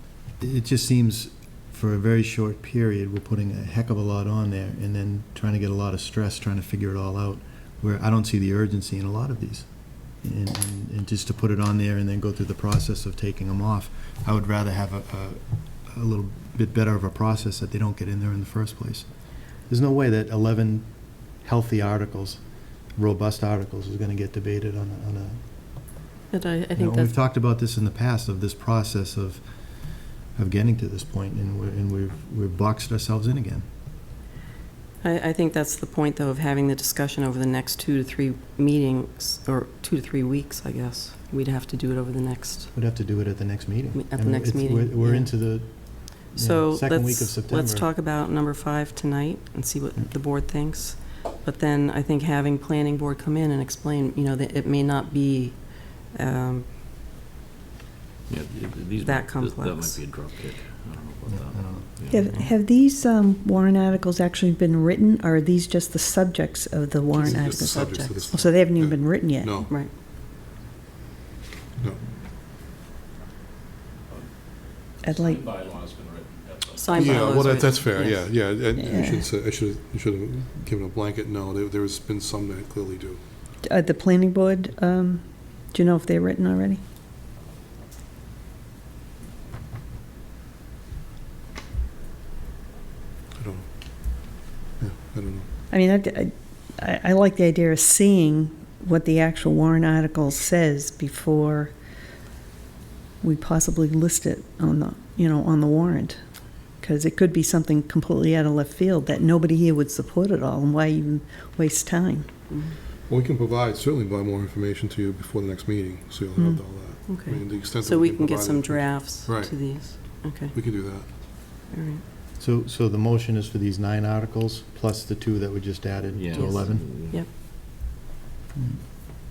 it just seems for a very short period, we're putting a heck of a lot on there and then trying to get a lot of stress, trying to figure it all out, where I don't see the urgency in a lot of these. And, and- and just to put it on there and then go through the process of taking them off, I would rather have a, a, a little bit better of a process that they don't get in there in the first place. There's no way that eleven healthy articles, robust articles, is gonna get debated on a, on a But I, I you know, think we've that's, talked about this in the past, of this process of, of getting to this point, and we're, and we've, we've boxed ourselves in again. I, I think that's the point, though, of having the discussion over the next two to three meetings, or two to three weeks, I guess. We'd have to do it over the next, We'd have to do it at the next meeting. At the I mean, next it's- meeting, we're- We're yeah. into the, you know, So second week of let's, September. let's talk about number five tonight and see what the board thinks. But then I think having planning board come in and explain, you know, that it may not be, um, Yeah, th- th- these That might- th- That complex. might be a drop kick. I Yeah, don't know I about don't know. that. Yeah. Have, have these um, warrant articles actually been written, or are these just the subjects of the warrant This is just the articles? subjects of subjects. Oh, this- So they haven't even been written yet? No, right, no. I'd like, The Bylaw's been written, that's all. sign Yeah, well, bylaws. that- right? that's fair, yeah, yeah. and I Yeah. should say, I should, I should have given a blanket no. There- There's been some that clearly do. uh, the planning board, um, do you know if they're written already? I don't know. Yeah, I don't know. I mean, I, I, I like the idea of seeing what the actual warrant article says before we possibly list it on the, you know, on the warrant. Because it could be something completely out of left field that nobody here would support at all, and why even waste time? Mm-hmm. Well, we can provide, certainly provide more information to you before the next meeting, so you'll have all that. I Hmm. Okay, mean, the extent that so we can get provide some it, drafts Right. to these, okay, We can do that. all right. So, so the motion is for these nine articles, plus the two that we just added Yeah. to eleven? Yep. And